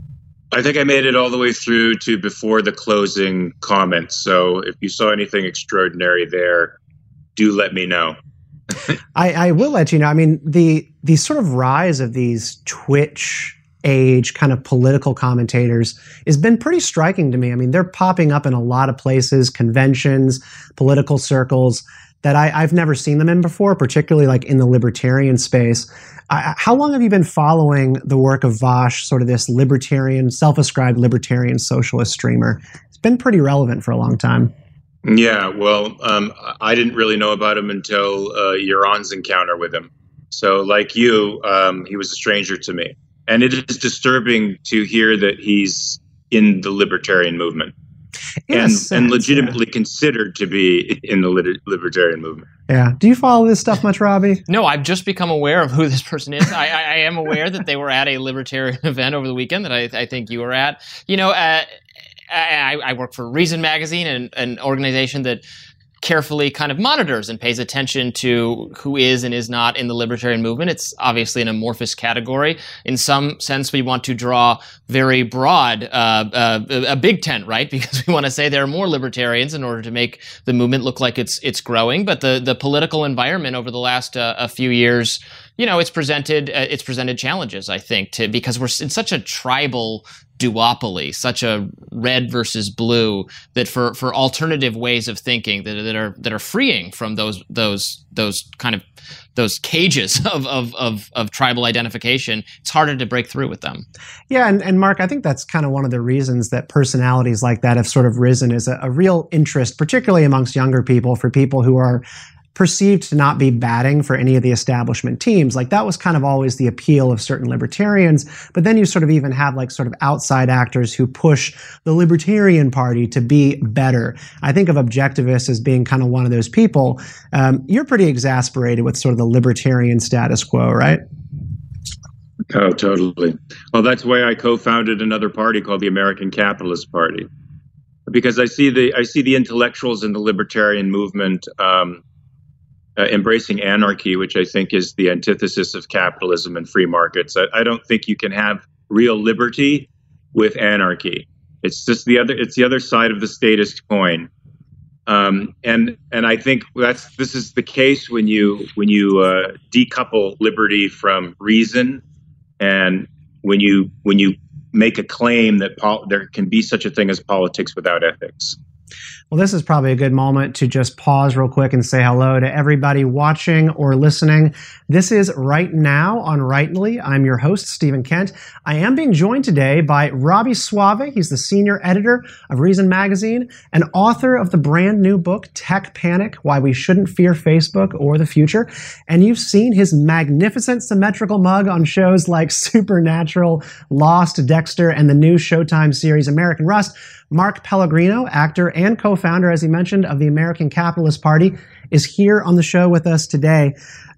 I think I made it all the way through to before the closing comments. So if you saw anything extraordinary there, do let me know. I, I will let you know. I mean, the the sort of rise of these Twitch age kind of political commentators has been pretty striking to me. I mean, they're popping up in a lot of places, conventions, political circles that I, have never seen them in before, particularly like in the libertarian space. I, how long have you been following the work of Vaush, sort of this libertarian, self-ascribed libertarian socialist streamer? It's been pretty relevant for a long time. Yeah, well, um, I didn't really know about him until uh, Yaron's encounter with him. So, like you, um, he was a stranger to me. And it is disturbing to hear that he's in the libertarian movement and, sense, and legitimately yeah. considered to be in the libertarian movement. Yeah. Do you follow this stuff much, Robbie? No, I've just become aware of who this person is. I, I, I, am aware that they were at a libertarian event over the weekend that I, I think you were at. You know, uh, I, I, work for Reason Magazine, and an organization that carefully kind of monitors and pays attention to who is and is not in the libertarian movement. It's obviously an amorphous category. In some sense, we want to draw very broad, uh, uh, a big tent, right? Because we want to say there are more libertarians in order to make the movement look like it's it's growing. But the the political environment over the last uh, a few years you know, it's presented uh, it's presented challenges. I think to because we're in such a tribal duopoly, such a red versus blue that for for alternative ways of thinking that, that are that are freeing from those those those kind of those cages of, of, of, of, tribal identification, it's harder to break through with them. Yeah, and, and Mark, I think that's kind of one of the reasons that personalities like that have sort of risen as a, a real interest, particularly amongst younger people, for people who are perceived to not be batting for any of the establishment teams. Like that was kind of always the appeal of certain libertarians. But then you sort of even have like sort of outside actors who push the Libertarian Party to be better. I think of objectivists as being kind of one of those people. Um, you're pretty exasperated with sort of the libertarian status quo, right? Oh, totally. Well, that's why I co-founded another party called the American Capitalist Party, because I see the I see the intellectuals in the libertarian movement um, uh, embracing anarchy, which I think is the antithesis of capitalism and free markets. I, I, don't think you can have real liberty with anarchy. It's just the other. It's the other side of the statist coin. Um, and and I think that's this is the case when you when you uh, decouple liberty from reason, and when you when you make a claim that pol- there can be such a thing as politics without ethics. Well, this is probably a good moment to just pause real quick and say hello to everybody watching or listening. This is Right Now on Rightly. I'm your host, Stephen Kent. I am being joined today by Robbie Soave. He's the senior editor of Reason Magazine and author of the brand new book, Tech Panic Why We Shouldn't Fear Facebook or the Future. And you've seen his magnificent symmetrical mug on shows like Supernatural, Lost, Dexter, and the new Showtime series American Rust. Mark Pellegrino, actor and co-founder, as he mentioned, of the American Capitalist Party, is here on the show with us today.